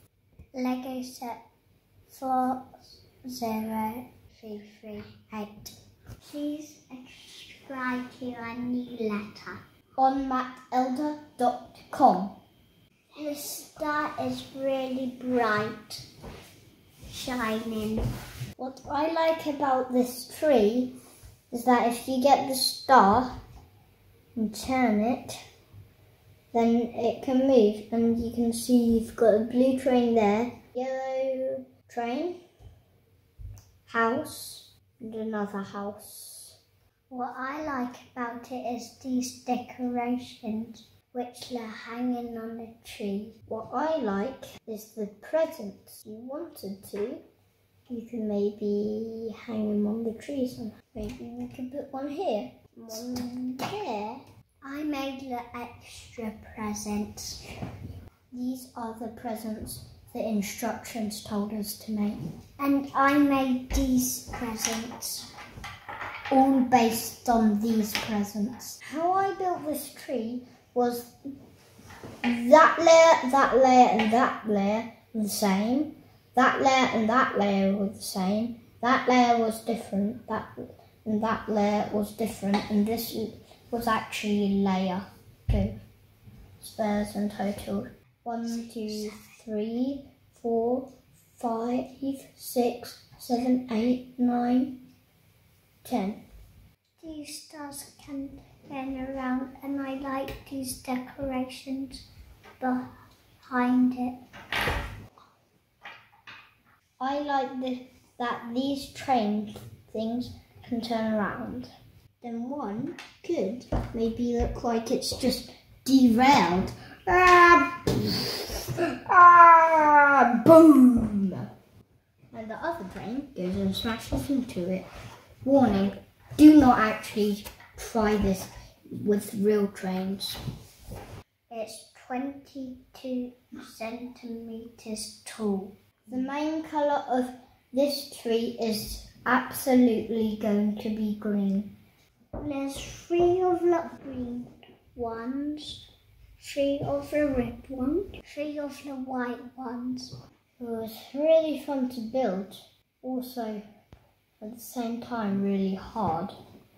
Lego set 40338. Please subscribe to our newsletter. on mattelder.com. The star is really bright, shining. What I like about this tree is that if you get the star and turn it, then it can move and you can see you've got a blue train there, yellow train, house, and another house. What I like about it is these decorations which are hanging on the tree. What I like is the presents. You wanted to, you can maybe hang them on the trees. Maybe we can put one here, one there. The extra presents. These are the presents the instructions told us to make, And I made these presents. all based on these presents. How I built this tree was that layer, that layer, and that layer were the same. That layer and that layer were the same. That layer was different. That and that layer was different. And this was actually a layer two. Spares in total. One, two, three, four, five, six, seven, eight, nine, ten. These stars can turn around, and I like these decorations behind it. I like this, that these train things can turn around. Then one could maybe look like it's just derailed. Ah, ah, boom! And the other train goes and smashes into it. Warning, do not actually try this with real trains. It's 22 centimeters tall. The main colour of this tree is absolutely going to be green. There's three of the green ones, three of the red ones, three of the white ones. It was really fun to build, also at the same time really hard.